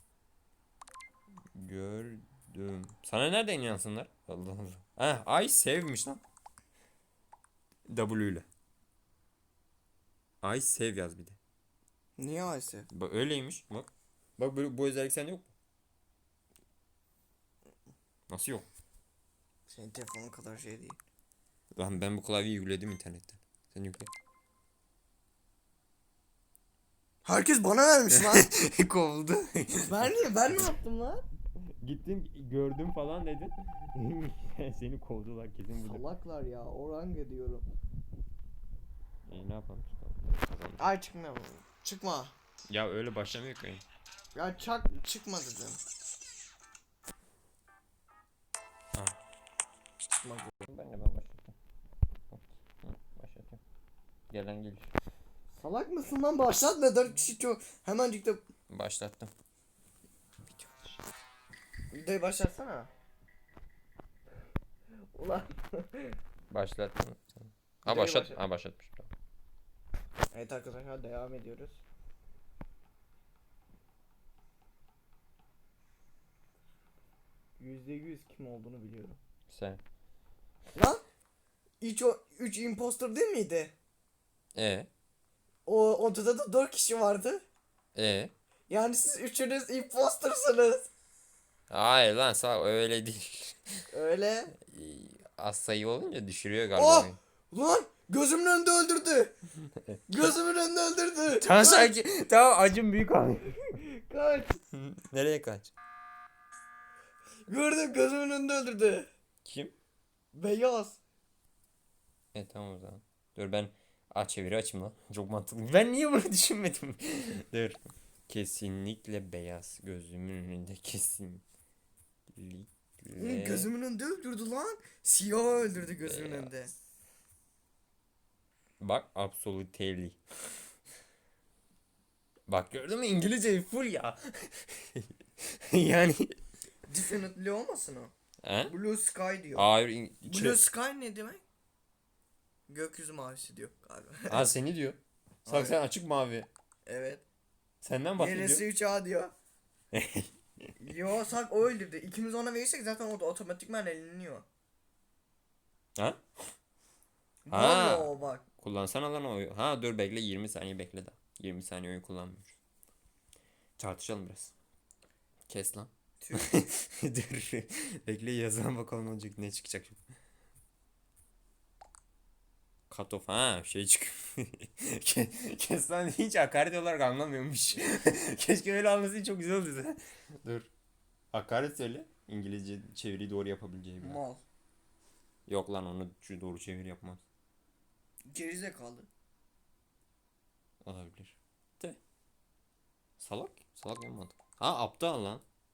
Gördüm. Sana nereden yansınlar? Allah Allah. Ha, ay sevmiş lan. W ile. Ay sev yaz bir de. Niye Ayse? Bak öyleymiş. Bak. Bak böyle bu özellik sende yok mu? Nasıl yok? Senin telefonun kadar şey değil. Lan ben bu klavyeyi yükledim internetten. Sen yükle. Herkes bana vermiş lan. Kovuldu. ben niye? Ben ne yaptım lan? Gittin gördüm falan dedin. Seni kovdular kesin bu. Salaklar ya. Orange diyorum. E, ne yapalım? Ay çıkmıyor. Çıkma. Ya öyle başlamıyor ki. Ya çak çıkma dedim. Ha. Çıkma. Ben de ben başlatıyorum. Başlatıyorum. Gelen gelir. Salak mısın lan? Başlatma. Dört kişi çok. Hemencik de. Başlattım. De başlatsana. Ulan. Başlattım. Ha başlat- Ha başlatmış. Evet arkadaşlar devam ediyoruz. Yüzde yüz kim olduğunu biliyorum. Sen. Lan! Üç, o, üç imposter değil miydi? E O odada da dört kişi vardı. e Yani siz üçünüz impostersınız. Hayır lan sağ öyle değil. Öyle. Az sayı olunca düşürüyor galiba. Oh! Lan! Gözümün önünde öldürdü. Gözümün önünde öldürdü. Tamam sanki tamam acım büyük abi. Kaç. Nereye kaç? Gördüm gözümün önünde öldürdü. Kim? Beyaz. E tamam o zaman. Dur ben aç çeviri açayım lan. Çok mantıklı. Ben niye bunu düşünmedim? Dur. Kesinlikle beyaz. Gözümün önünde kesinlikle. Gözümün önünde öldürdü lan. Siyah öldürdü gözümün Beyaz. önünde. Bak absolutely. Bak gördün mü İngilizce full ya. yani. Definitely olmasın o. He? Blue sky diyor. Hayır. İng- Blue sky ne demek? Gökyüzü mavisi diyor galiba. Ha seni diyor. Sak sen açık mavi. evet. Senden bahsediyor. Neresi 3A diyor. Yo sak o öldürdü. İkimiz ona verirsek zaten o da otomatikman eleniyor. Ha? Vallahi Ha. o bak. Kullansana lan o. Ha dur bekle 20 saniye bekle daha. 20 saniye oyun kullanmıyor. Tartışalım biraz. Kes lan. Dur. bekle yazalım bakalım ne olacak ne çıkacak off ha şey çık. Ke- Kes lan hiç hakaret olarak anlamıyormuş. Keşke öyle anlasın çok güzel olurdu. dur. Hakaret söyle. İngilizce çeviriyi doğru yapabileceği bir. Mal. Yok lan onu doğru çeviri yapmaz. Gerizekalı. Olabilir. De. Salak. Salak olmadı. Ha aptal lan.